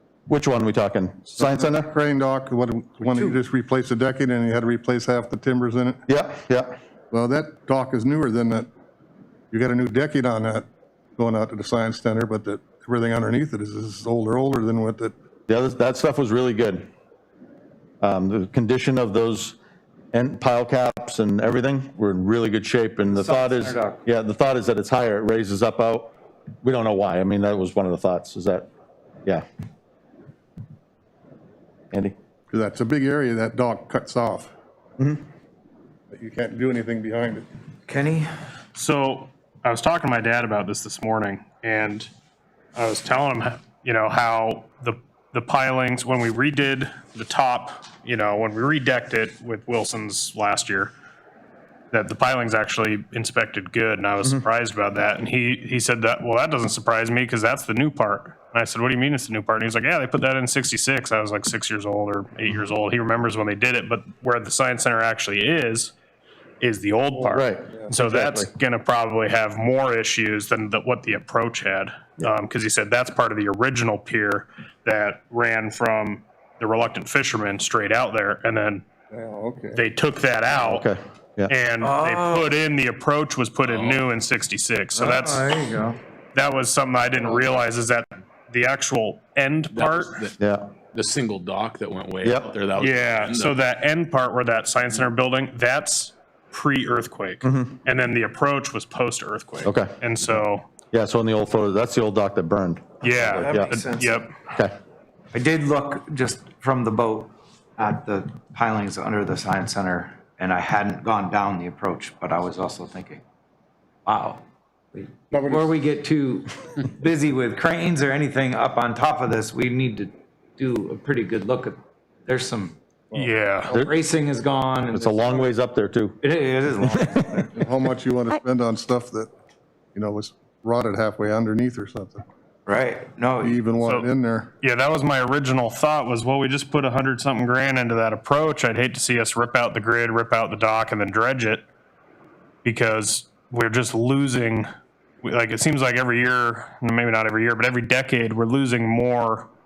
Which one we talking? Science Center? Crane dock, what, when you just replaced the decking and you had to replace half the timbers in it. Yeah, yeah. Well, that dock is newer than that. You got a new decking on that going out to the science center, but that, everything underneath it is, is older, older than what the The other, that stuff was really good. Um, The condition of those end pile caps and everything were in really good shape, and the thought is, Center dock. yeah, the thought is that it's higher, it raises up out. We don't know why, I mean, that was one of the thoughts, is that, yeah. Andy? That's a big area that dock cuts off. Mm-hmm. But you can't do anything behind it. Kenny, So I was talking to my dad about this this morning, and I was telling him, you know, how the the pilings when we redid the top, you know, when we redecked it with Wilson's last year, that the pilings actually inspected good, and I was surprised about that. And he he said that, well, that doesn't surprise me because that's the new part. And I said, what do you mean it's the new part? And he was like, yeah, they put that in '66. I was like six years old or eight years old. He remembers when they did it, but where the science center actually is is the old part. Right. So that's going to probably have more issues than the- what the approach had. Because he said that's part of the original pier that ran from the reluctant fishermen straight out there. And then Oh, okay. they took that out. Okay, yeah. And they put in, the approach was put in new in 66. So that's, oh, there you go. that was something I didn't realize is that the actual end part. Yeah, The single dock that went way Yep. out there. That was Yeah, so that end part where that science center building, that's pre-earthquake. And then the approach was post-earthquake. Okay. And so, yeah, so in the old photo, that's the old dock that burned. yeah. That makes sense. Yep. Okay, I did look just from the boat at the pilings under the science center, and I hadn't gone down the approach, but I was also thinking, wow. we- No, but Before we get too busy with cranes or anything up on top of this, we need to do a pretty good look at, there's some, Yeah. racing is gone. and it's a long ways up there, too. It it is long. How much you want to spend on stuff that, you know, was rotted halfway underneath or something? Right, no, You even want it So- in there? Yeah, that was my original thought was, well, we just put a hundred something grand into that approach. I'd hate to see us rip out the grid, rip out the dock and then dredge it. Because we're just losing, we- like, it seems like every year, maybe not every year, but every decade, we're losing more